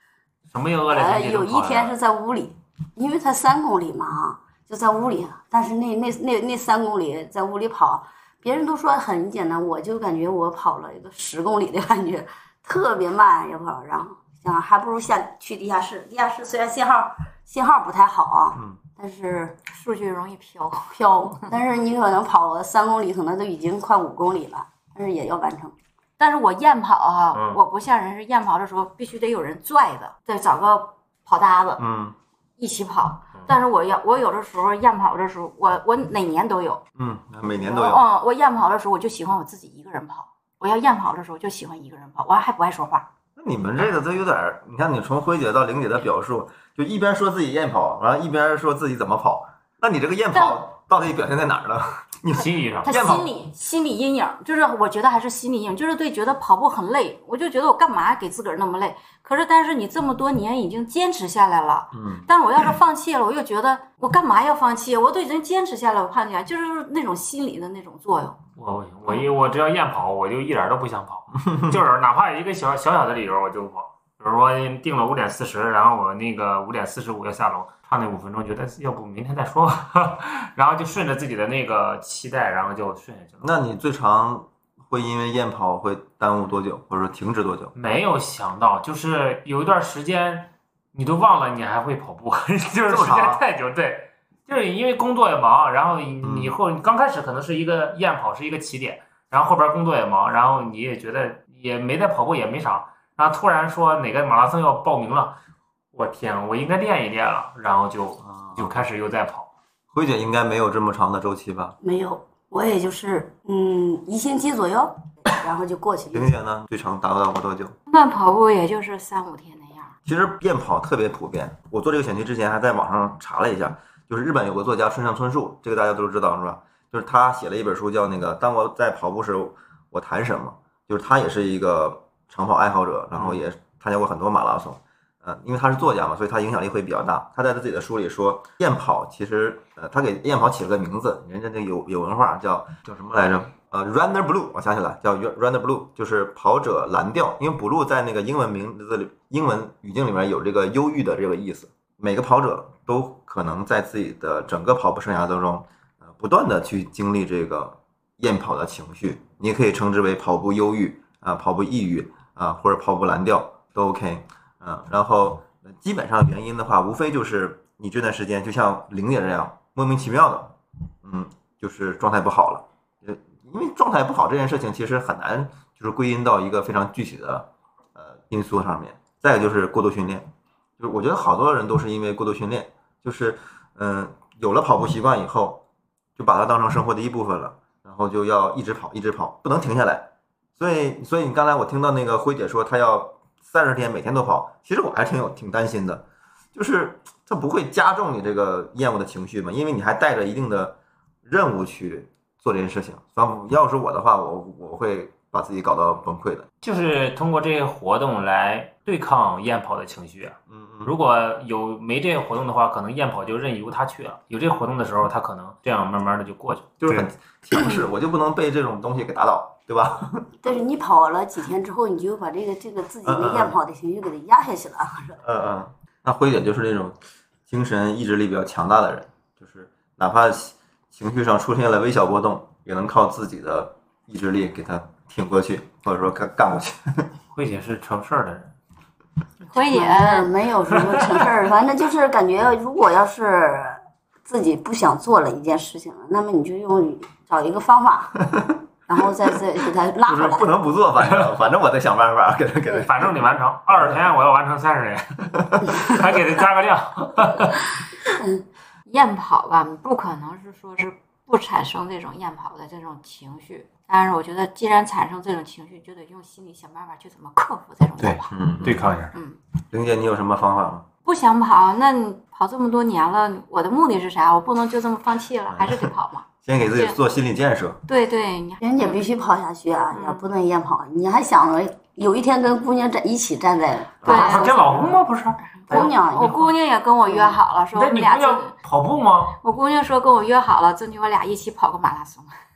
什么恶劣呃，天气都有跑一的天是在屋里，因为才三公里嘛，啊就在屋里。啊但是那那那那三公里在屋里跑，别人都说很简单，我就感觉我跑了一个十公里的感觉，特别慢啊也跑。然后想还不如下去地下室，地下室虽然信号信号不太好啊，嗯但是数据容易飘，飘，但是你可能跑个三公里，可能都已经快五公里了，但是也要完成。但是我验跑哈、嗯我不像人是验跑的时候必须得有人拽着，得找个跑搭子嗯一起跑嗯。但是我要我有的时候验跑的时候，我我哪年都有，嗯，每年哦都有，嗯，我验跑的时候我就喜欢我自己一个人跑。我要验跑的时候就喜欢一个人跑，我还不爱说话。那你们这个都有点儿，你看你从辉姐到玲姐的表述，就一边说自己验跑，然后一边说自己怎么跑，那你这个验跑到底表现在哪儿了？心理上他验跑心理心理阴影，就是我觉得还是心理阴影，就是对觉得跑步很累，我就觉得我干嘛给自个儿那么累？可是但是你这么多年已经坚持下来了，嗯，但是我要是放弃了，我又觉得我干嘛要放弃？我都已经坚持下来，我判断就是那种心理的那种作用。我不行，我一我只要验跑，我就一点儿都不想跑， 就是哪怕有一个小小小的理由，我就不跑。比如说定了五点四十，然后我那个五点四十五要下楼，差那五分钟，觉得要不明天再说吧， 然后就顺着自己的那个期待，然后就顺下去了。那你最长会因为验跑会耽误多久，或者说停止多久？没有想到，就是有一段时间，你都忘了你还会跑步， 就是时间太久，对，就是因为工作也忙，然后你以后你刚开始可能是一个验跑是一个起点，然后后边工作也忙，然后你也觉得也没在跑步也没啥，然后突然说哪个马拉松要报名了，我天，我应该练一练了，然后就啊，就开始又在跑，辉姐应该没有这么长的周期吧？没有，我也就是嗯一星期左右，然后就过去了玲。姐呢，最长达到过多久？慢跑步也就是三五天那样。其实验跑特别普遍。我做这个选题之前还在网上查了一下，就是日本有个作家村上春树，这个大家都知道是吧？就是他写了一本书叫那个《当我在跑步时，我谈什么》，就是他也是一个长跑爱好者，然后也参加过很多马拉松。呃，因为他是作家嘛，所以他影响力会比较大。他在他自己的书里说，验跑其实，呃，他给验跑起了个名字，人家那有有文化叫叫什么来着？呃，runner blue，我想起来叫 runner blue，就是跑者蓝调，因为 blue 在那个英文名字里，英文语境里面有这个忧郁的这个意思。每个跑者都可能在自己的整个跑步生涯当中，呃，不断的去经历这个厌跑的情绪，你也可以称之为跑步忧郁啊、跑步抑郁啊、或者跑步蓝调都 OK。嗯，然后呃基本上原因的话，无非就是你这段时间就像玲姐这样莫名其妙的，嗯，就是状态不好了。呃，因为状态不好这件事情，其实很难就是归因到一个非常具体的呃因素上面。再有就是过度训练，就是我觉得好多人都是因为过度训练，就是嗯、有了跑步习惯以后，就把它当成生活的一部分了，然后就要一直跑，一直跑，不能停下来。所以，所以你刚才我听到那个辉姐说她要三十天每天都跑，其实我还挺有挺担心的，就是它不会加重你这个厌恶的情绪嘛？因为你还带着一定的任务去做这件事情。反正要是我的话，我我会把自己搞到崩溃的。就是通过这些活动来对抗验跑的情绪啊。嗯嗯，如果有没这个活动的话，可能验跑就任由他去了。有这个活动的时候，他可能这样慢慢的就过去了。就是很强势，我就不能被这种东西给打倒，对吧？但是你跑了几天之后，你就把这个这个自己的厌跑的情绪给它压下去了。嗯嗯。那辉姐就是那种精神意志力比较强大的人，就是哪怕情绪上出现了微小波动，也能靠自己的意志力给他挺过去，或者说干干过去。慧姐是成事儿的人，辉姐也没有什么成事儿，反正就是感觉，如果要是自己不想做了一件事情了，那么你就用找一个 方法，然后再再给它拉就回是来不。能不做，反 正反正我在想办法给他给他。反正得完成二十天，我要完成三十天， 还给他加个量。验跑吧，不可能是说是不产生这种验跑的这种情绪。但是我觉得，既然产生这种情绪，就得用心理想办法去怎么克服这种对验跑。嗯， 对抗一下，嗯，玲姐，你有什么方法吗？不想跑，那你跑这么多年了，我的目的是啥？我不能就这么放弃啊了，还是得跑嘛。先给自己做心理建设。对对，你人姐必须跑下去啊，嗯也不能厌跑。你还想着有一天跟姑娘站一起站在跑对啊这老公吗？不是，姑娘，我姑娘也跟我约好了，说嗯我那们你俩姑就娘跑步吗？我姑娘说跟我约好了，争取我俩一起跑个马拉 松。